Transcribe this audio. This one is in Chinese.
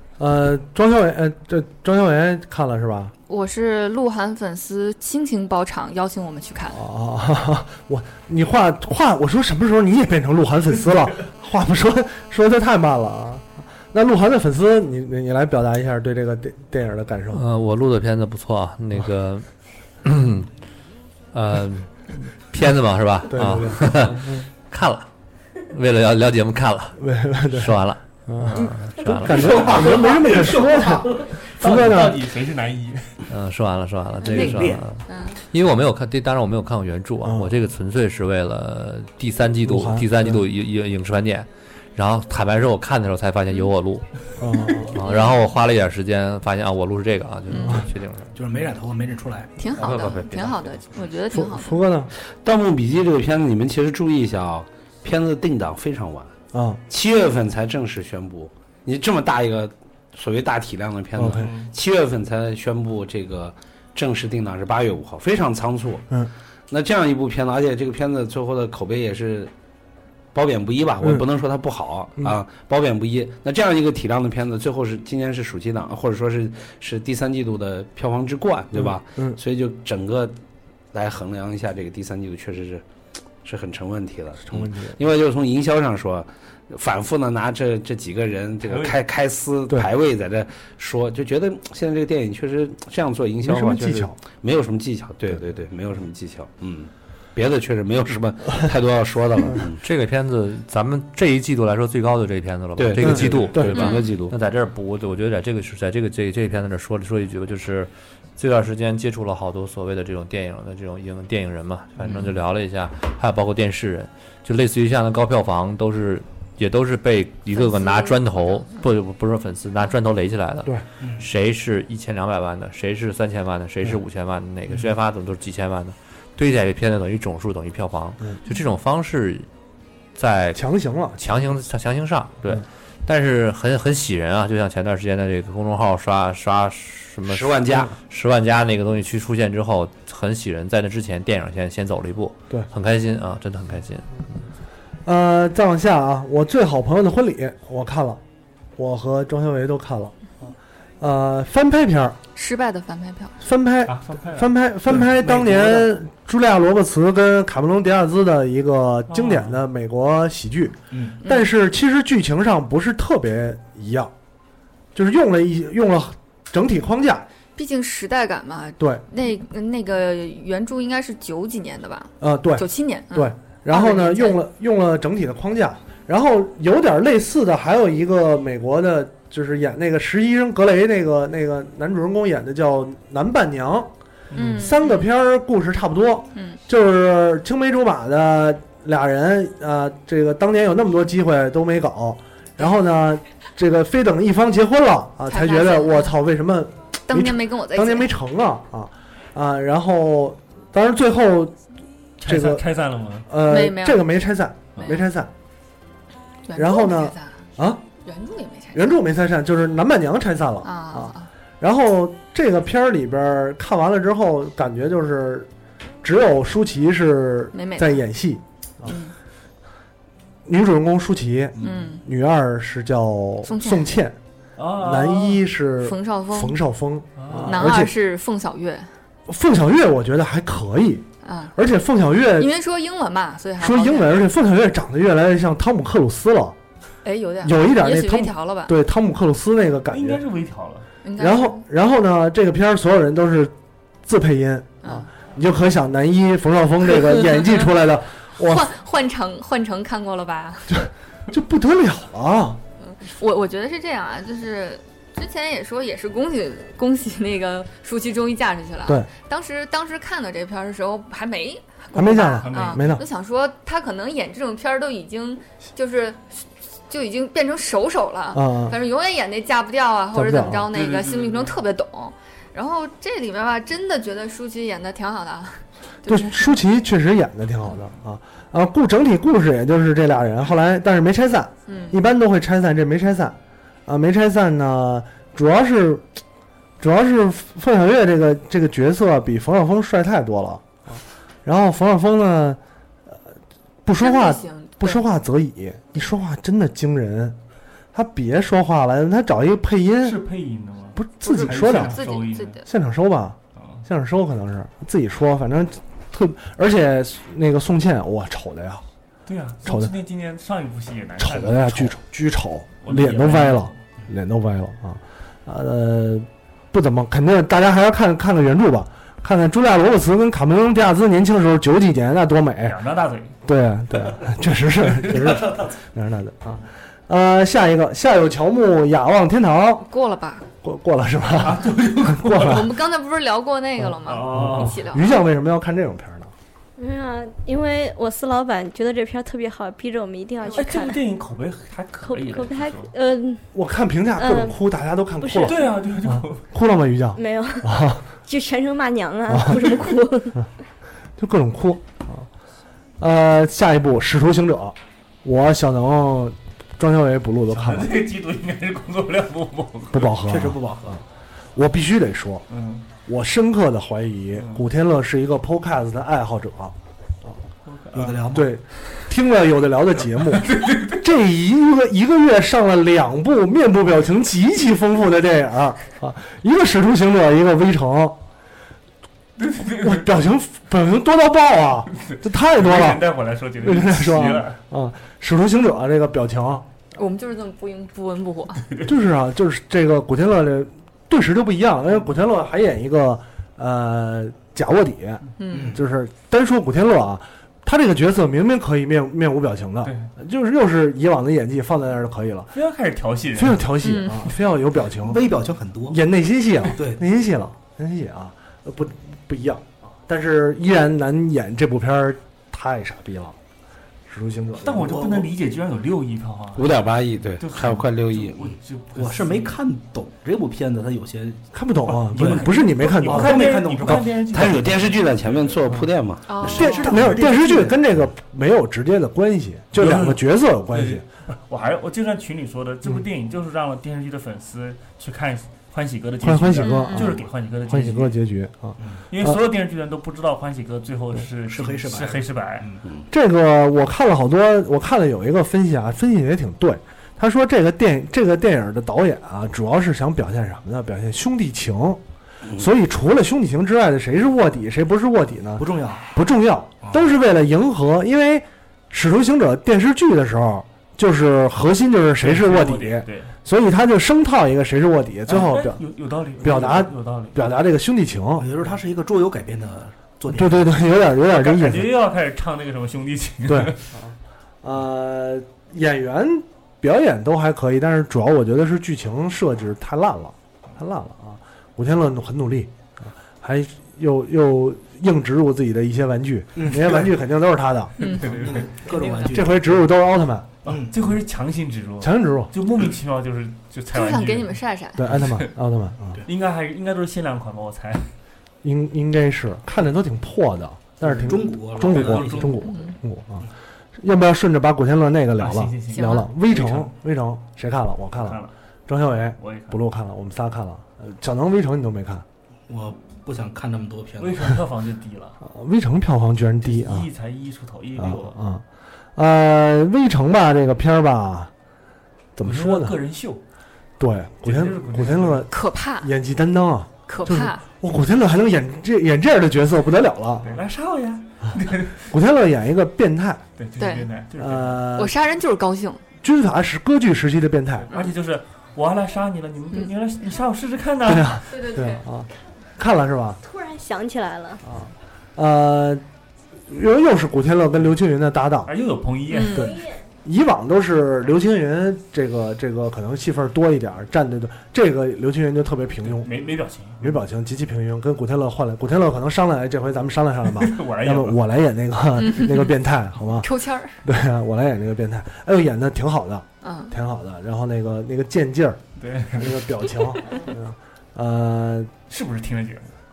呃，庄小伟，呃，这庄小伟看了是吧？我是鹿晗粉丝亲情包场邀请我们去看，哦，哈哈 我你话话，我说什么时候你也变成鹿晗粉丝了？话不说说的太慢了啊。那鹿晗的粉丝，你你你来表达一下对这个电电影的感受。呃，我录的片子不错啊，那 个，呃，片子嘛是吧？对啊，对对， 看了，为了聊聊节目看了，为了对，嗯说完了，说完了，感觉感觉没什么可说的。 福哥到呢？底谁是男一？嗯，说完了，说完了，这个内说完敛了，啊嗯，因为我没有看，这当然我没有看过原著啊，嗯我这个纯粹是为了第三季鹿度晗嗯第三季度影影影视盘点，然后坦白说，我看的时候才发现有我录哦 啊，然后我花了一点时间发现啊，我录是这个啊，就嗯就确定了。 就是没染头发没认出来。挺好啊不不的，不挺好的，我觉得挺福好的。福哥呢？盗墓笔记》这个片子，你们其实注意一下啊、片子定档非常晚，啊七月份才正式宣布。你这么大一个所谓大体量的片子， ，OK，七月份才宣布这个正式定档是八月五号，非常仓促。嗯，那这样一部片子，而且这个片子最后的口碑也是褒贬不一吧，我嗯也不能说它不好、嗯啊，褒贬不一。那这样一个体量的片子，最后是今年是暑期档，或者说是是第三季度的票房之冠，对吧？嗯，所以就整个来衡量一下这个第三季度，确实是是很成问题了，成问题。另外就是从营销上说，反复的拿这这几个人这个开开撕对排位在这说，就觉得嗯现在这个电影确实这样做营没销什的么话，技，巧，没有什么技巧，对对对，没有什么技巧，嗯，别的确实没有什么 太多要说的了，嗯这个片子，咱们这一季度来说最高的这一片子了吧？对这个季度，对对嗯整个季度嗯那在这儿不，我我觉得在这个是在这个这这一片子这儿说说一句吧，就是这段时间接触了好多所谓的这种电影的这种影电影人嘛，反正就聊了一下，嗯还有包括电视人，就类似于像那高票房都是也都是被一个个拿砖头，不不不是说粉丝拿砖头垒起来的，对嗯谁是一千两百万的，谁是三千万的，谁是五千万的，嗯哪个宣发怎么都是几千万的，堆起来这片子等于总数等于票房嗯，就这种方式在强行了。强行强行上，对。嗯但是很很喜人啊，就像前段时间的这个公众号刷刷什么十万加，十万加那个东西去出现之后，很喜人。在那之前，电影先先走了一步，对很开心啊，真的很开心。呃，再往下啊，我最好朋友的婚礼我看了，我和庄小维都看了。呃，翻拍片儿，失败的翻拍票，翻拍啊，翻拍了。翻拍翻拍当年茱莉亚·罗伯茨跟卡梅隆·迪亚兹的一个经典嗯的美国喜剧，嗯，但是其实剧情上不是特别一样，就是用了一用了整体框架，毕竟时代感嘛。对，那那个原著应该是九几年的吧，呃，对九七年。嗯对，然后20呢年前用了用了整体的框架，然后有点类似的还有一个美国的，就是演那个实习生格雷那个那个男主人公演的叫男伴娘，嗯，三个片儿故事差不多，嗯，就是青梅竹马的俩人，呃，这个当年有那么多机会都没搞，然后呢，这个非等一方结婚了 啊，才才觉发得现我操，为什么当年没跟我在一起，当年没成啊啊啊！然后，当然最后这拆个散拆散了吗？呃没没，有这个没拆散，没有没拆散原著然后呢没拆散，啊，原著也没拆散，原著没拆散，就是男伴娘拆散了啊啊然后这个片儿里边儿看完了之后，感觉就是只有舒淇是美美的在演戏，啊，嗯女主人公舒淇，嗯，女二是叫宋茜宋茜，啊，男一是冯绍峰，冯绍峰，啊男而且二是凤小岳凤小岳我觉得还可以，啊，而且凤小岳因为说英文嘛，所以还说好英点文，而且凤小岳长得越来越像汤姆克鲁斯了，哎有点有一点也那许汤微姆调了吧，对汤姆克鲁斯那个感应该觉。是微调了。应该然是后然后呢，这个片儿所有人都是自配音啊嗯，你就可想男一冯绍峰 这个演技出来的，哇，换换成换成看过了 吧？就不得了了啊！我我觉得是这样啊，就是之前也说也是恭喜恭喜那个舒淇终于嫁出去了。对，当时当时看到这片儿的时候还没还没嫁还呢，没啊，没呢就想说她可能演这种片儿都已经就是就已经变成熟手了。啊反正永远演那嫁不掉啊，或者怎么着，那对对个对心路历程特别懂。然后这里面吧，真的觉得舒淇演的挺好的啊，对，是舒淇确实演的挺好的啊啊，故整体故事也就是这俩人，后来但是没拆散，嗯，一般都会拆散，这没拆散，啊，没拆散呢，主要是主要是凤小岳这个这个角色比冯绍峰帅太多了，啊然后冯绍峰呢，呃，不说话真行，不说话则已，一说话真的惊人。他别说话了，他找一个配音，是配音的吗？不是自己说的的，自收己音自己的现场收吧，啊，现场收可能是自己说，反正特，而且那个宋茜，哇，丑的呀，对啊呀，丑的今天今年上一部戏也难丑看的呀，巨丑，巨丑，我脸都也歪了，脸都歪了啊，呃，不怎么，肯定大家还是看看看原著吧，看看茱莉亚·罗伯茨跟卡梅隆·迪亚兹年轻的时候九几年那多美，两张大嘴，对哎对， 啊确实是，确实是，那是那的啊。呃，下一个，下有乔木，雅望天堂，过了 吧？过过了是啊吧？ 过 了。我们刚才不是聊过那个了吗？哦一起聊。于酱为什么要看这种嗯片儿呢？没有啊，因为我司老板觉得这片儿特别好，逼着我们一定要去哎，这看部。电影口碑还可口以，口碑还听说嗯、我看评价各种哭，大家都看哭不是了，对啊，对啊，啊就哭了吗？于酱呃啊没有，哦 就全程骂娘啊，哭什么 哭？就各种哭啊。呃，下一部《使徒行者》，我小能、庄小伟、补录都看了， 这个季度应该是工作量不饱和。不饱和、啊确实，不饱和。我必须得说，嗯，我深刻的怀疑嗯古天乐是一个 podcast 的爱好者。有的聊吗？对，听了有的聊的节目，这一个一个月上了两部面部表情极其丰富的电影儿啊，一个《使徒行者》，一个《微城》，我表情表情多到爆啊，这太多了带回来说，简直对对对急说啊了。啊！《使徒行者》这个表情，我们就是这么不应不温不火，就是啊，就是这个古天乐这顿时就不一样，因为古天乐还演一个呃假卧底，嗯，就是单说古天乐啊，他这个角色明明可以面面无表情的，对，就是又是以往的演技放在那儿就可以了，非要开始调戏人非，要调戏嗯啊，非要有表情，微表情很多，演内心戏啊，对，内心戏了，内心戏啊，呃不不一样啊，但是依然难演这部片儿太傻逼了，《使徒行者》。但我就不能理解，居然有六亿票房，五点八亿，对就，还有快六亿就。啊我就不我是没看懂这部片子，它有些看不懂啊，对不是不是你没看你懂不哦，都看没电看视，懂你不看电视剧，它有电视剧在嗯前面做铺垫嘛？哦，电视没有电视剧跟这个没有直接的关系，就两个角色有关嗯系。 我还我就像群里说的，这部嗯电影就是让了电视剧的粉丝去看欢喜哥的结欢局，欢喜哥啊嗯，就是给欢喜哥的结欢喜局嗯哥，结局啊，因为所有电视剧人都不知道欢喜哥最后是是黑是白是黑是白，嗯这个我看了好多，我看了有一个分析啊，分析得也挺对。他说这个电这个电影的导演啊，主要是想表现什么呢？表现兄弟情。所以除了兄弟情之外的，谁是卧底，谁不是卧底呢不？重要。不重要，都是为了迎合。因为《使徒行者》电视剧的时候，就是核心就是谁是卧底，对，所以他就生套一个谁是卧底，最后哎表有有道理，表达有有道理，表达这个兄弟情。有时候它是一个桌游改编的作品，对对对，有点有点这感意感思觉。又要开始唱那个什么兄弟情， 对，啊呃，演员表演都还可以，但是主要我觉得是剧情设置太烂了，太烂了啊！古天乐努很努力，啊、还又又硬植入自己的一些玩具，嗯那些玩具肯定都是他的。嗯，各种玩具。这回植入都是奥特曼，啊这回是强行植入，强行植入，就莫名其妙就是就拆就完想给你们晒晒。对，奥特曼， 奥特曼啊，应该还应该都是限量款吧，我猜。应应该是看着都挺破的，但是挺中国中老国百姓中国中国啊。要不要顺着把古天乐那个聊啊了？行行行聊了行，微微城城，微城谁看了？我看看了，了，张小伟、我也看不了。露看了，我们仨看了。呃小能微城你都没看，我不想看那么多片为子，什么票房就低了？啊微城票房居然低啊一亿才一亿出头，一亿啊六。啊！呃，微城吧这个片儿吧，怎么我觉说得呢个？人秀，对，古天简直是古古天天乐可怕，演技担当啊！可就是怕！哇，古天乐还能演这演这样的角色，不得了了！ 来杀我呀！ 古天乐演一个变态，对，就是对变态，就是变态，呃我，杀人就是高兴，军阀时割据时期的变态，而且就是我要来杀你了，你们嗯你来你杀我试试看呐！对啊，对对对啊啊，看了是吧？突然想起来了，哦呃，又又是古天乐跟刘青云的搭档，啊，又有彭于晏，嗯，以往都是刘青云这个这个可能戏份多一点，站的多，这个刘青云就特别平庸，没没表情，没表情，极其平庸，跟古天乐换来，古天乐可能商量，哎这回咱们商量商量吧， 我来要演不吧。我来演那个那个变态好吗？抽签儿， 对啊，我来演那个变态，哎呦演的挺好的，嗯，挺好的，然后那个那个贱劲儿，对，那个表 情，嗯呃，是不是听了节目？